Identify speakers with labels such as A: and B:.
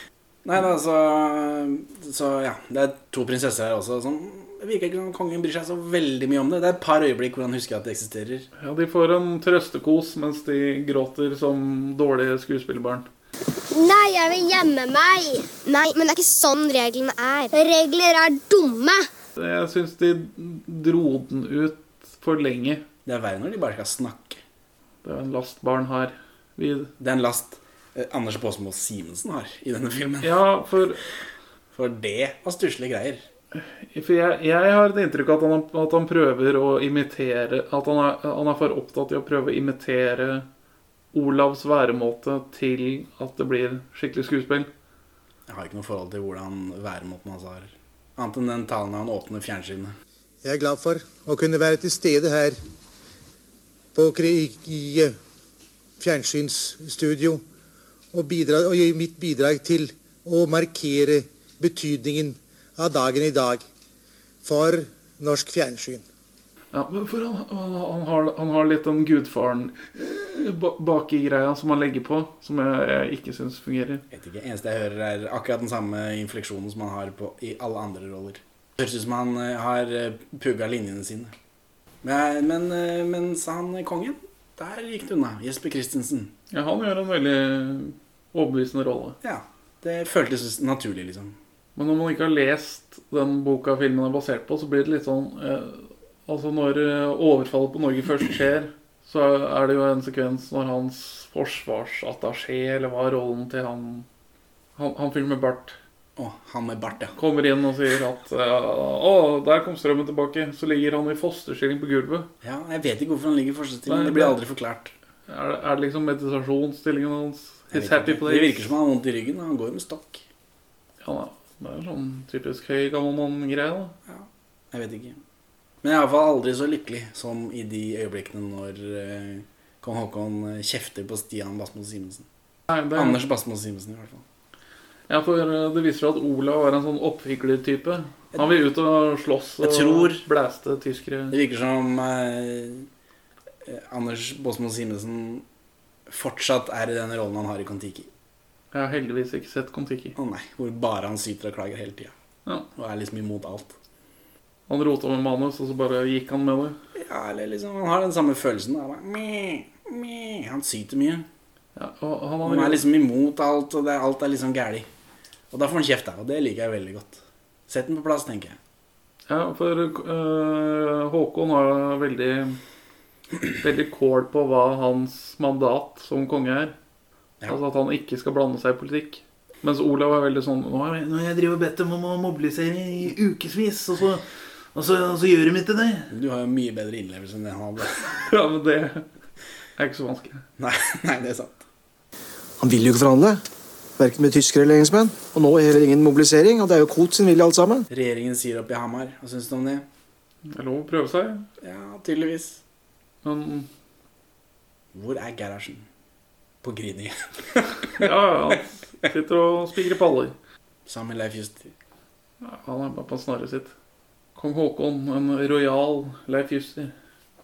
A: Nei da, så, så ja. Det er to prinsesser her også. Som, det virker ikke som kongen bryr seg så veldig mye om det. Det er et par øyeblikk hvor han husker at det eksisterer.
B: ja, De får en trøstekos mens de gråter som dårlige skuespillerbarn.
C: Nei, jeg vil gjemme meg. Nei, men det er ikke sånn reglene er. Regler er dumme.
B: Jeg syns de dro den ut for lenge.
A: Det er verre når de bare skal snakke.
B: Det er en last barn har. Vi,
A: Det er en last eh, Anders Baasmo Simensen har i denne filmen.
B: ja, for,
A: For det var stusslige greier.
B: for jeg, jeg har et inntrykk av at han, at han prøver å imitere At han er, han er for opptatt i å prøve å imitere Olavs væremåte til at det blir skikkelig skuespill.
A: Jeg har ikke noe forhold til hvordan væremåten hans har. Annet enn den talen han åpner fjernsynet.
D: Jeg er glad for å kunne være til stede her på, kri- i eh, fjernsynsstudio og, bidra, og gi mitt bidrag til å markere betydningen av dagen i dag for norsk fjernsyn.
B: Ja, men for han, han, han, har, han har litt den gudfaren eh, ba- baki greia som han legger på, som jeg, jeg ikke syns fungerer.
A: Jeg vet ikke, Eneste jeg hører, er akkurat den samme infleksjonen som han har på, i alle andre roller. Det høres ut som han eh, har eh, pugga linjene sine. Men, men eh, mens han eh, kongen, der gikk det unna. Jesper Christensen.
B: Ja, han gjør en veldig overbevisende rolle.
A: Ja. Det føltes naturlig, liksom.
B: Men når man ikke har lest den boka filmen er basert på, så blir det litt sånn eh, Altså, når eh, overfallet på Norge først skjer, så er det jo en sekvens når hans forsvarsattaché, eller hva er rollen til han Han, han fyren med bart,
A: Å, han med bart, ja.
B: kommer inn og sier at eh, Å, der kom strømmen tilbake. Så ligger han i fosterstilling på gulvet.
A: ja. Jeg vet ikke hvorfor han ligger i
B: Nei,
A: forstillingen. Det blir
B: det-
A: aldri forklart.
B: Er det, er det liksom meditasjonsstillingen hans?
A: Jeg
B: His
A: vet
B: happy
A: ikke.
B: place?
A: Det virker som han har vondt i ryggen. og Han går med stokk.
B: Ja, da. Det er sånn typisk høy gammel mann-greie, da.
A: Jeg vet ikke. Men jeg er iallfall aldri så lykkelig som i de øyeblikkene når eh, kong Haakon eh, kjefter på Stian Basmo Simensen.
B: Nei, det er,
A: Anders Basmo Simensen, i hvert fall.
B: Ja, for eh, det viser seg at Olav er en sånn oppviglertype. Han vil ut og slåss og
A: Jeg tror-
B: blæste tyskere.
A: Det virker som eh, eh, Anders Basmo Simensen fortsatt er i den rollen han har i Kon-Tiki.
B: Jeg har heldigvis ikke sett Kon-Tiki.
A: Å nei, hvor bare han syter og klager hele tida.
B: Ja.
A: Og er liksom imot alt.
B: Han rota med manus, og så bare gikk han med det.
A: Ja, eller liksom, Han har den samme følelsen. Da. Bare, meh, meh. Han syter mye.
B: Ja, og han
A: Han
B: har
A: er liksom imot alt, og det er, alt er liksom gæli. Og da får han kjeft, da. Og det liker jeg veldig godt. Sett den på plass, tenker jeg.
B: Ja, for eh, Håkon har veldig Veldig kål på hva hans mandat som konge er.
A: Ja.
B: Altså at han ikke skal blande seg i politikk. Mens Olav er veldig sånn Nå har jeg, nå har jeg drevet og bedt dem om å mobilisere i ukevis, og så, og så, og så gjør de ikke det.
A: Du har jo mye bedre innlevelse enn det han hadde.
B: Ja, men det er ikke så vanskelig.
A: Nei, nei, det er sant.
E: Han vil jo ikke forhandle. Verken med tyskere eller engelskmenn. Og nå heller ingen mobilisering. Og det er jo Koht sin vilje, alt sammen.
A: Regjeringen sier opp i Hamar. Hva syns du om det?
B: Det er lov å prøve seg,
A: Ja, tydeligvis.
B: men
A: Hvor er Gerhardsen? På Grini.
B: ja, ja, han sitter og spikrer paller.
A: Sammen med Leif Juster.
B: Ja, han er bare på snarret sitt. Kong Haakon, en rojal Leif Juster.